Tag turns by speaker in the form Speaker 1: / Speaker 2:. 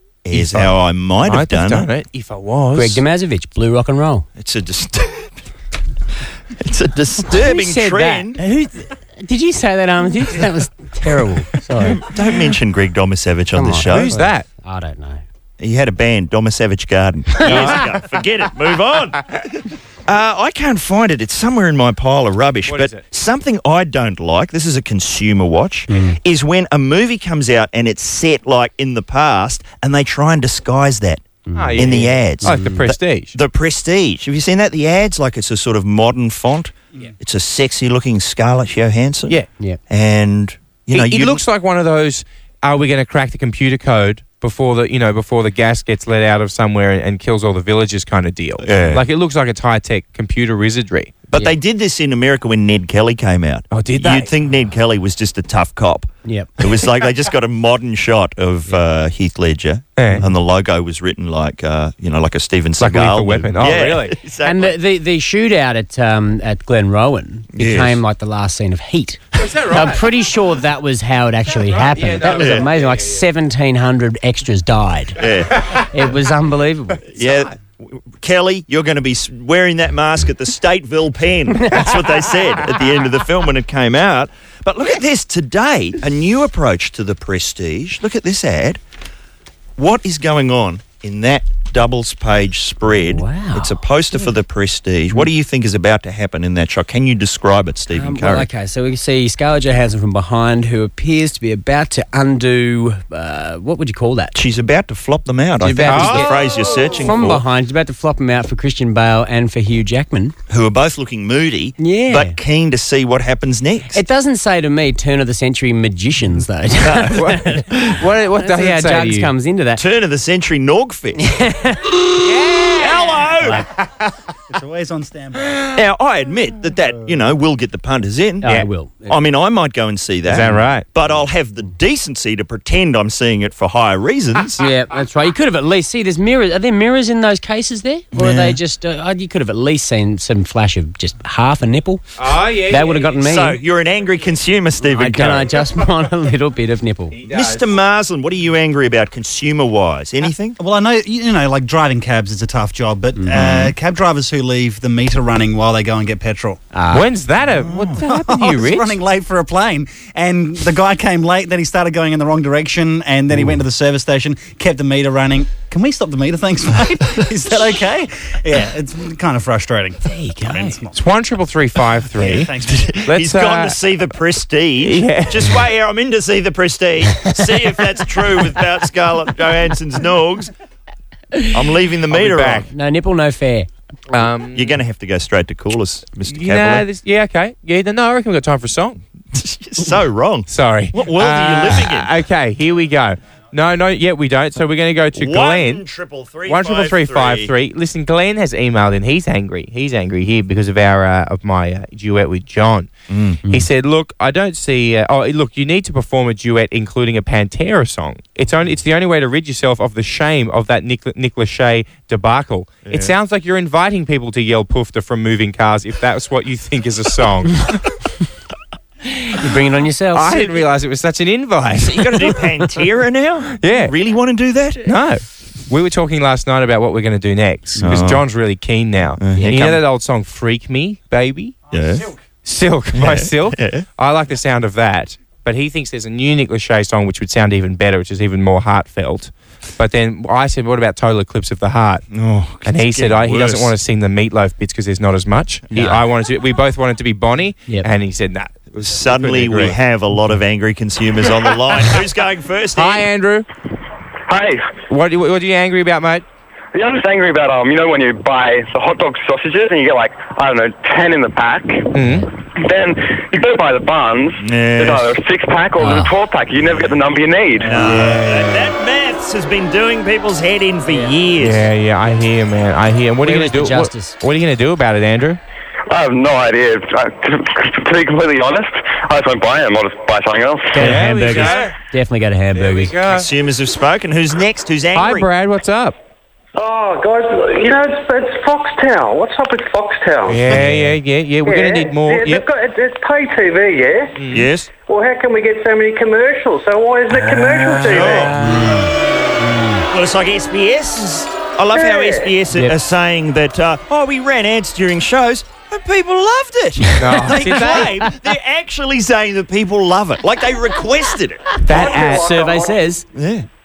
Speaker 1: here's how I Hmm. might have
Speaker 2: I'd
Speaker 1: done, it.
Speaker 2: if I was.
Speaker 3: Greg Demazovich, Blue Rock and Roll.
Speaker 1: It's a disturb. it's a disturbing trend.
Speaker 3: that? Who, did you say that, Armitage? That was terrible. Sorry.
Speaker 1: Don't mention Greg Domasevich on
Speaker 3: Come
Speaker 1: this
Speaker 3: on.
Speaker 1: show.
Speaker 2: Who's that?
Speaker 3: I don't know.
Speaker 1: He had a band, Domasevich Garden. Years ago. Forget it. Move on. Uh, I can't find it. It's somewhere in my pile of rubbish.
Speaker 2: What
Speaker 1: but
Speaker 2: is it?
Speaker 1: something I don't like, this is a consumer watch,
Speaker 3: Hmm.
Speaker 1: is when a movie comes out and it's set like in the past and they try and disguise that.
Speaker 3: Hmm.
Speaker 2: Oh,
Speaker 1: In the Mm.
Speaker 2: yeah.
Speaker 1: ads,
Speaker 2: Like the prestige.
Speaker 1: the prestige. Have you seen that? The ads, like it's a sort of modern font. Yeah. It's a sexy-looking Scarlett Johansson.
Speaker 2: Yeah.
Speaker 3: Yeah.
Speaker 1: and you know,
Speaker 2: it, it
Speaker 1: you
Speaker 2: looks like one of those. Are we going to crack the computer code before the you know before the gas gets let out of somewhere and, and kills all the villagers kind of deal?
Speaker 1: Yeah.
Speaker 2: Like it looks like it's high tech computer wizardry.
Speaker 1: But they did this in America when Ned Kelly came out.
Speaker 2: Oh, did they?
Speaker 1: You'd think Ned Kelly was just a tough cop.
Speaker 3: Yep.
Speaker 1: It was like they just got a modern shot of uh, Heath Ledger,
Speaker 2: Yeah.
Speaker 1: and the logo was written like uh, you know, like a Steven Seagal
Speaker 2: Like a lethal weapon. Oh,
Speaker 1: Yeah,
Speaker 2: really?
Speaker 1: exactly.
Speaker 3: And the, the, the shootout at um, at Glen Rowan became like the last scene of Heat.
Speaker 1: Oh,
Speaker 3: Is that right? I'm pretty sure that was how it actually happened. that was
Speaker 1: yeah.
Speaker 3: amazing. like 1,700 extras died.
Speaker 1: Yeah.
Speaker 3: It was unbelievable.
Speaker 1: yeah. W- Kelly, you're going to be s- wearing that mask at the Stateville pen. That's what they said at the end of the film when it came out. But look at this today, a new approach to the prestige. Look at this ad. What is going on in that doubles page spread.
Speaker 3: Wow.
Speaker 1: It's a poster for the prestige. What do you think is about to happen in that shot? Can you describe it, Stephen
Speaker 3: Um,
Speaker 1: Curry?
Speaker 3: well, okay, so we see Scarlett Johansson from behind, who appears to be about to undo. Uh, what would you call that?
Speaker 1: She's about to flop them out, I
Speaker 3: She's
Speaker 1: think
Speaker 3: about
Speaker 1: is
Speaker 3: to
Speaker 1: the
Speaker 3: get-
Speaker 1: phrase you're searching
Speaker 3: From
Speaker 1: for.
Speaker 3: behind, she's about to flop him out for Christian Bale and for Hugh Jackman.
Speaker 1: Who are both looking moody,
Speaker 3: Yeah.
Speaker 1: but keen to see what happens next.
Speaker 3: It doesn't say to me turn of the century magicians though. what what, what
Speaker 2: does it
Speaker 3: how
Speaker 2: say to
Speaker 3: Jugs
Speaker 2: you?
Speaker 3: comes into that?
Speaker 1: Turn of the century Norgfest. Hello!
Speaker 4: It's always on standby.
Speaker 1: Now, I admit that that, you know, will get the punters in.
Speaker 3: Oh, it Yeah. will.
Speaker 1: I mean, I might go and see that. Is
Speaker 2: that right?
Speaker 1: But I'll have the decency to pretend I'm seeing it for higher reasons.
Speaker 3: Yeah, that's right. You could have at least see there's mirrors. Are there mirrors in those cases there, or are they just? Uh, oh, you could have at least seen some flash of just half a nipple.
Speaker 2: Oh, yeah.
Speaker 3: that would have gotten me.
Speaker 1: So, you're an angry consumer, Stephen
Speaker 3: I, can
Speaker 1: Curry.
Speaker 3: I just want a little bit of nipple?
Speaker 1: Mr. Marsland, what are you angry about consumer-wise? Anything?
Speaker 4: Well, I know you know, like driving cabs is a tough job, but
Speaker 2: Mm-hmm.
Speaker 4: uh, cab drivers who leave the meter running while they go and get petrol.
Speaker 1: Ah.
Speaker 2: When's that? A, what happened to
Speaker 4: I
Speaker 1: Oh,
Speaker 2: you,
Speaker 4: was
Speaker 2: Rich?
Speaker 4: running late for a plane, and the guy came late. Then he started going in the wrong direction, and then he went to the service station, kept the meter running. Can we stop the meter, thanks, mate? Is that okay? Yeah, it's kind of frustrating. There you go. it's not,
Speaker 2: It's one triple three five three.
Speaker 4: yeah, thanks. mate.
Speaker 2: Let's,
Speaker 1: He's gone
Speaker 2: uh,
Speaker 1: to see the prestige. Just wait here. I'm in to see the prestige. see if that's true about Scarlett Johansson's Norgs. I'm leaving the
Speaker 2: be
Speaker 1: meter
Speaker 2: back.
Speaker 1: on.
Speaker 3: No nipple, no fair.
Speaker 2: Um,
Speaker 1: You're going to have to go straight to callers, Mr.
Speaker 2: you know,
Speaker 1: Cavalier.
Speaker 2: this, yeah, okay. Yeah, no, I reckon we've got time for a song.
Speaker 1: You're so wrong.
Speaker 2: Sorry. Uh,
Speaker 1: What world are you living in?
Speaker 2: Okay, here we go. No, no, yet we don't. So we're going to go to Glenn.
Speaker 1: One triple three
Speaker 2: One triple three five
Speaker 1: five three.
Speaker 2: three. Listen, Glenn has emailed in. He's angry. He's angry here because of our uh, of my uh, duet with John. He said, "Look, I don't see. Uh, oh, look, you need to perform a duet including a Pantera song. It's only it's the only way to rid yourself of the shame of that Nick, Nick Lachey debacle. It sounds like you're inviting people to yell poofter from moving cars if that's what you think is a song.
Speaker 3: You bring it on yourself.
Speaker 2: I didn't realize it was such an invite.
Speaker 1: You got to do Pantera now?
Speaker 2: Yeah.
Speaker 1: You really want to do that?
Speaker 2: No. We were talking last night about what we're going to do next because John's really keen now.
Speaker 1: here
Speaker 2: you
Speaker 1: Oh.
Speaker 2: know
Speaker 1: Uh, come-
Speaker 2: that old song, Freak Me, Baby?
Speaker 1: Yeah.
Speaker 2: Silk by Silk.
Speaker 1: yeah.
Speaker 2: I like the sound of that. But he thinks there's a new Nick Lachey song which would sound even better, which is even more heartfelt. But then I said, what about Total Eclipse of the Heart?
Speaker 1: Oh,
Speaker 2: And he said I, he doesn't want to sing the meatloaf bits because there's not as much. He, I wanted to, we both wanted to be Bonnie,
Speaker 3: Yep.
Speaker 2: and he said, nah.
Speaker 1: Suddenly, we
Speaker 2: agree.
Speaker 1: have a lot of angry consumers on the line. Who's going first? Uh,
Speaker 2: Hi,
Speaker 1: Ian?
Speaker 2: Andrew.
Speaker 5: Hey,
Speaker 2: What, what are you angry about, mate?
Speaker 5: yeah, I'm just angry about um, you know, when you buy the hot dog sausages and you get like I don't know, ten in the pack.
Speaker 2: Mm-hmm.
Speaker 5: Then you go buy the buns.
Speaker 1: Yes.
Speaker 5: There's either a six pack or
Speaker 2: Ah.
Speaker 5: a twelve pack. You never get the number you need.
Speaker 1: Uh, that maths has been doing people's head in for years.
Speaker 2: Yeah, yeah, I hear, man. I hear. What are you going
Speaker 3: Where is
Speaker 2: to do?
Speaker 3: the
Speaker 2: what-
Speaker 3: justice?
Speaker 2: what are you going to do about it, Andrew?
Speaker 5: I have no idea. I, to, to be completely honest, I just won't buy them. I'll just buy something else.
Speaker 2: There we
Speaker 1: hamburgers.
Speaker 2: go.
Speaker 3: Definitely go to
Speaker 2: There we
Speaker 3: hamburgers.
Speaker 2: go.
Speaker 1: Consumers have spoken. Who's next? Who's
Speaker 2: Hi,
Speaker 1: angry?
Speaker 2: Brad. What's up?
Speaker 6: Oh, guys, you know, it's, it's Foxtel. What's up with Foxtel?
Speaker 2: Yeah, yeah, yeah, yeah. We're going to
Speaker 6: Yeah,
Speaker 2: need more.
Speaker 6: Yeah, they've
Speaker 2: Yep.
Speaker 6: got, it- it's pay TV, yeah?
Speaker 1: yes.
Speaker 6: Well, how can we get so many commercials? So why is there commercial
Speaker 2: Ah.
Speaker 6: TV?
Speaker 1: Well, it's like SBS. I love how
Speaker 6: Yeah.
Speaker 1: SBS are-
Speaker 3: Yep.
Speaker 1: are saying that, uh, oh, we ran ads during shows and people loved it.
Speaker 2: No,
Speaker 1: they
Speaker 2: did they?
Speaker 1: claim they're actually saying that people love it. Like they requested it.
Speaker 3: That ad Uh, survey says
Speaker 6: Yeah,